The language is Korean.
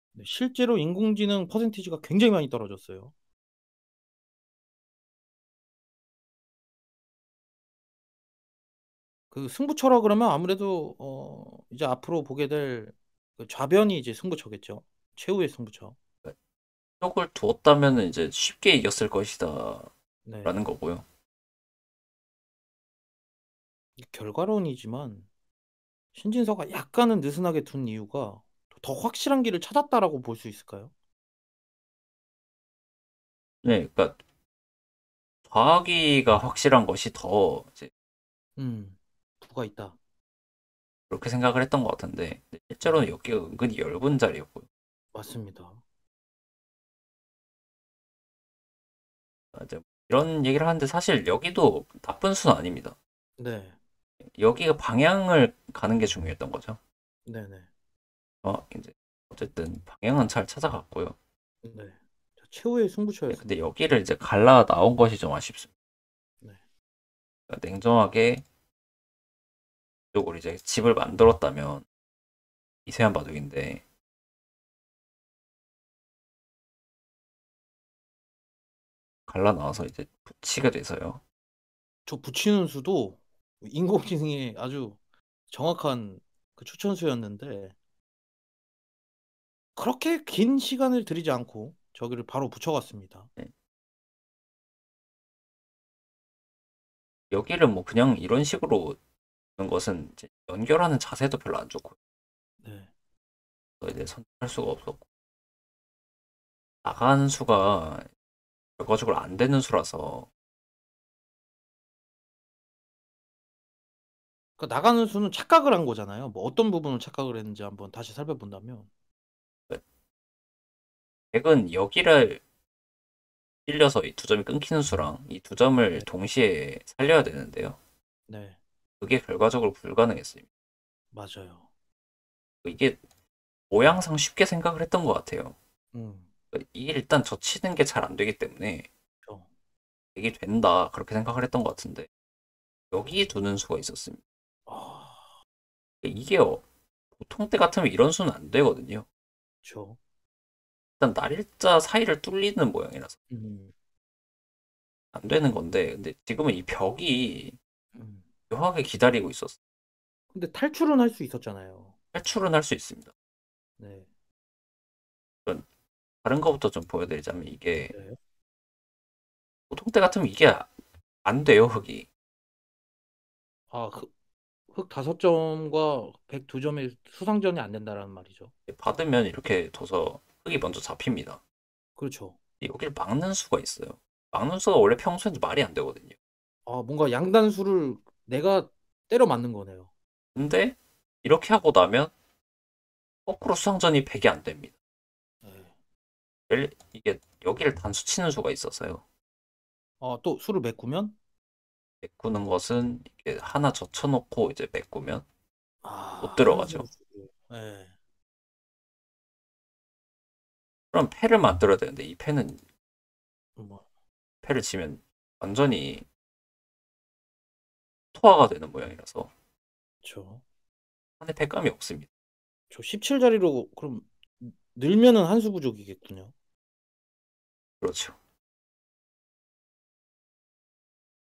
네, 실제로 인공지능 퍼센티지가 굉장히 많이 떨어졌어요. 그 승부처라 그러면 아무래도 어 이제 앞으로 보게 될 그 좌변이 이제 승부처겠죠. 최후의 승부처. 쪽을 두었다면 이제 쉽게 이겼을 것이다 네. 라는 거고요. 결과론이지만 신진서가 약간은 느슨하게 둔 이유가 더 확실한 길을 찾았다라고 볼 수 있을까요? 네, 그러니까 좌기가 확실한 것이 더 이제 음, 부가 있다. 그렇게 생각을 했던 것 같은데 실제로는 여기가 은근히 얇은 자리였고요. 맞습니다. 이제 이런 얘기를 하는데 사실 여기도 나쁜 수는 아닙니다. 네, 여기가 방향을 가는 게 중요했던 거죠. 네네, 어, 이제 어쨌든 방향은 잘 찾아갔고요. 네. 자, 최후의 네, 승부처였습니다. 근데 여기를 이제 갈라 나온 것이 좀 아쉽습니다. 네. 그러니까 냉정하게 이쪽으로 이제 집을 만들었다면 이세한 바둑인데 갈라 나와서 이제 붙이게 돼서요. 저 붙이는 수도 인공지능이 아주 정확한 그 추천수였는데 그렇게 긴 시간을 들이지 않고 저기를 바로 붙여갔습니다. 여기를 뭐 그냥 이런 식으로 하는 것은 이제 연결하는 자세도 별로 안 좋고 네, 그래서 이제 선택할 수가 없었고 나가는 수가 결과적으로 안 되는 수라서 그러니까 나가는 수는 착각을 한 거잖아요. 뭐 어떤 부분을 착각을 했는지 한번 다시 살펴본다면. 백은 여기를 찔려서 이 두 점이 끊기는 수랑 이 두 점을 네. 동시에 살려야 되는데요. 네, 그게 결과적으로 불가능했습니다. 맞아요. 이게 모양상 쉽게 생각을 했던 것 같아요. 음, 이게 일단 젖히는 게 잘 안 되기 때문에 그렇죠. 이게 된다 그렇게 생각을 했던 것 같은데 여기 두는 수가 있었습니다. 아, 이게 어- 보통 때 같으면 이런 수는 안 되거든요. 그렇죠. 일단 날일자 사이를 뚫리는 모양이라서 음, 안 되는 건데 근데 지금은 이 벽이 음. 묘하게 기다리고 있었어. 근데 탈출은 할 수 있었잖아요. 탈출은 할 수 있습니다. 네, 다른 거부터 좀 보여드리자면 이게 네. 보통 때 같으면 이게 안 돼요 흙이. 아, 흑, 흑 다섯 점과 백 두 점의 수상전이 안 된다라는 말이죠. 받으면 이렇게 둬서 흙이 먼저 잡힙니다. 그렇죠. 여기를 막는 수가 있어요. 막는 수가 원래 평소에도 말이 안 되거든요. 아, 뭔가 양단수를 내가 때려 맞는 거네요. 근데 이렇게 하고 나면 거꾸로 수상전이 100이 안 됩니다. 네. 엘- 이게 여기를 단수 치는 수가 있어서요. 아, 또 수를 메꾸면? 메꾸는 것은 이게 하나 젖혀놓고 이제 메꾸면 아, 못 들어가죠. 네. 그럼 패를 만들어야 되는데 이 패는 뭐, 패를 치면 완전히 토화가 되는 모양이라서 저, 한에 패감이 없습니다. 저 17자리로 그럼 늘면은 한 수 부족이겠군요. 그렇죠.